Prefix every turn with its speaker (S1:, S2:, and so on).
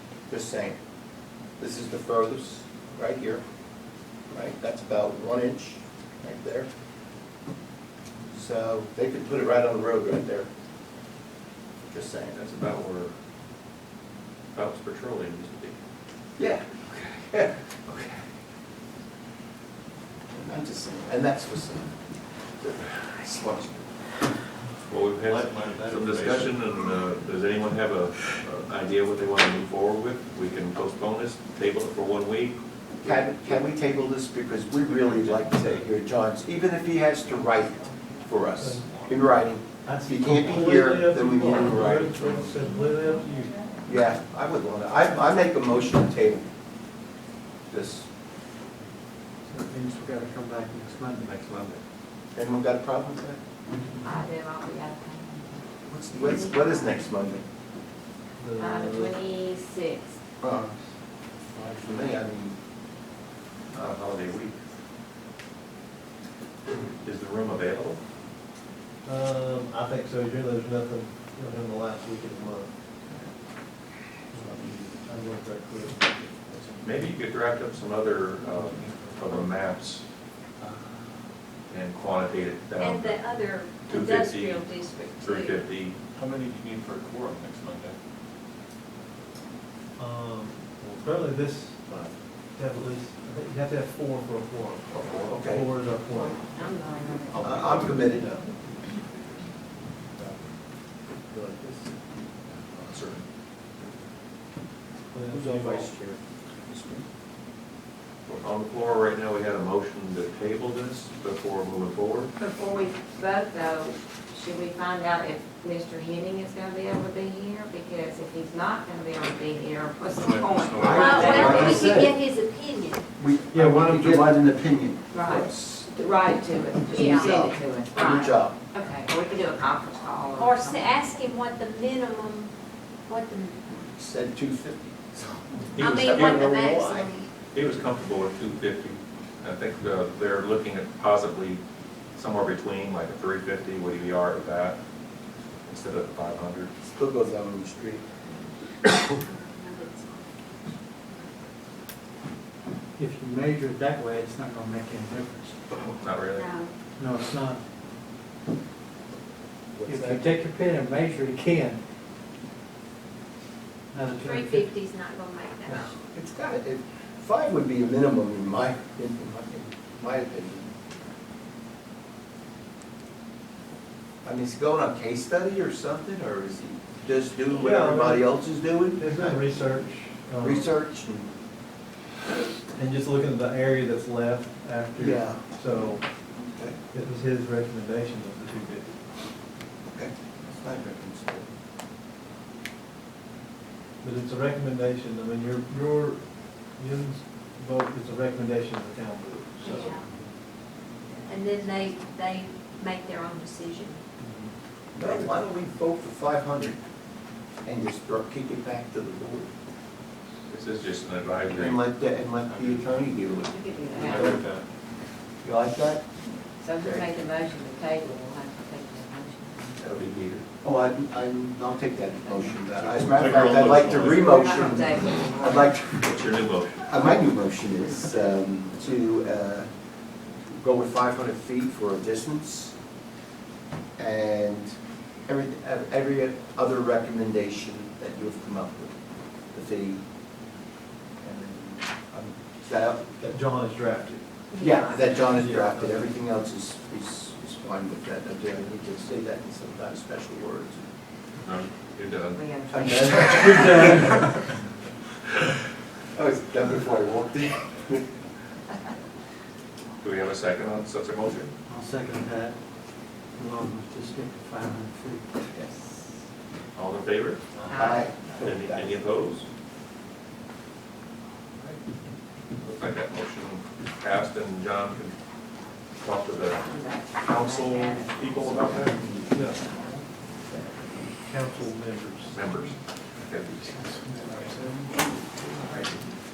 S1: Just saying, this is the furthest, right here, right, that's about one inch, right there. So they could put it right on the road right there. Just saying,
S2: That's about where Phelps Petroleum used to be.
S1: yeah, yeah, I'm just saying, and that's for some, sludge.
S2: Well, we've had
S3: Like my better
S2: some discussion, and uh, does anyone have a uh, idea what they want to move forward with? We can postpone this, table it for one week.
S1: Can, can we table this because we really like to hear John's, even if he has to write it for us, in writing. If he can't be here, then we need him to write it.
S4: It's completely up to you.
S1: Yeah, I would want to, I, I make a motion to table this.
S5: So things we gotta come back next Monday. Next Monday.
S1: Anyone got a problem with that?
S6: I do, I'll be out of
S1: What's, what's, what is next Monday?
S6: town. Uh, twenty-six.
S1: Uh, For me, I mean,
S2: Not a holiday week. Is the room available?
S4: Um, I think so, usually there's nothing, you know, in the last week of the month. I looked that quick.
S2: Maybe you could draft up some other, um, other maps and quantitate it down
S6: And the
S2: to
S6: other
S2: 250,
S6: industrial district
S2: three
S6: too.
S2: fifty.
S3: How many do you need for a quorum next Monday?
S4: Um, probably this, have at least, I think you have to have four for a quorum.
S1: Okay.
S4: Four is our quorum.
S6: I'm not
S1: I- Uh, I'm committed.
S4: Who's our vice
S1: chair?
S2: On the floor right now, we had a motion to table this before moving forward.
S6: Before we vote though, should we find out if Mr. Henning is gonna be able to be here? Because if he's not gonna be able to be here, what's the
S3: Wait,
S6: point?
S3: so-
S6: Well, well, we
S1: Like I
S6: could
S1: said.
S6: get his opinion.
S1: We,
S4: Yeah,
S1: yeah,
S4: why
S1: want
S4: don't
S1: to
S4: you-
S1: provide an opinion.
S6: Right.
S1: Yes.
S6: The Right to it,
S1: New
S6: yeah, send
S1: job.
S6: it to us.
S1: Good
S6: Right.
S1: job.
S6: Okay, or we could do a conference call.
S7: Or s-
S6: something.
S7: ask him what the minimum, what the,
S1: Said two fifty.
S2: He
S7: I
S2: was-
S7: mean,
S2: he-
S7: what the
S1: why.
S7: maximum.
S2: He was comfortable with two fifty. I think uh, they're looking at possibly somewhere between like a three fifty, what do you are at that, instead of five hundred.
S1: Still goes down on the street.
S5: If you measure it that way, it's not gonna make any difference.
S2: Not really.
S7: No.
S5: No, it's not.
S1: What's
S5: If you
S1: that?
S5: take your pen and measure it again. another
S7: Three
S5: 250.
S7: fifty's not gonna make that.
S1: It's got, it, five would be a minimum in my, in my, in my opinion. I mean, is he going on case study or something, or is he just doing what
S4: Yeah,
S1: everybody else is doing?
S4: There's been research. um,
S1: Research and.
S4: And just looking at the area that's left after.
S1: Yeah.
S4: So it was his recommendation of the two fifty.
S1: Okay. It's not reconciled.
S4: But it's a recommendation, I mean, your, your, Jim's vote is a recommendation of the town board, so.
S7: Yeah. And then they, they make their own decision.
S1: No, Why don't we vote for five hundred and just throw- kick it back to the board?
S2: This is just an
S1: And
S2: advisory.
S1: let, the- and let the attorney deal with it.
S6: We could do
S3: I
S6: that.
S3: like that.
S1: You like that?
S6: So if we make a motion to table, we'll have to take that motion.
S2: That'll be heated.
S1: Oh, I, I'm, I'll take that motion. As a matter
S3: Take your
S1: of fact,
S3: own
S1: I'd like to
S3: motion.
S6: We're not gonna
S1: re-motion.
S6: table it anymore.
S1: I'd like,
S2: What's your new motion?
S1: uh, my new motion is um, to uh, go with 500 feet for a distance and every, ev- every other recommendation that you've come up with, the fee. and then, um, Is that up?
S4: That John has drafted.
S1: Yeah, that John has drafted, everything else is, is is fine with that. I do, I need to say that in some kind of special words.
S2: No, You're done.
S6: We gotta
S1: I'm
S6: try.
S1: done. I was done before I walked in.
S2: Do we have a second on such a motion?
S5: I'll second that, along with just stick to five hundred feet.
S1: Yes.
S2: All in favor?
S1: Aye.
S2: Any, any opposed? Looks like that motion passed, and John can talk to the council people about that,
S4: Yeah. Council members.
S2: members. Okay.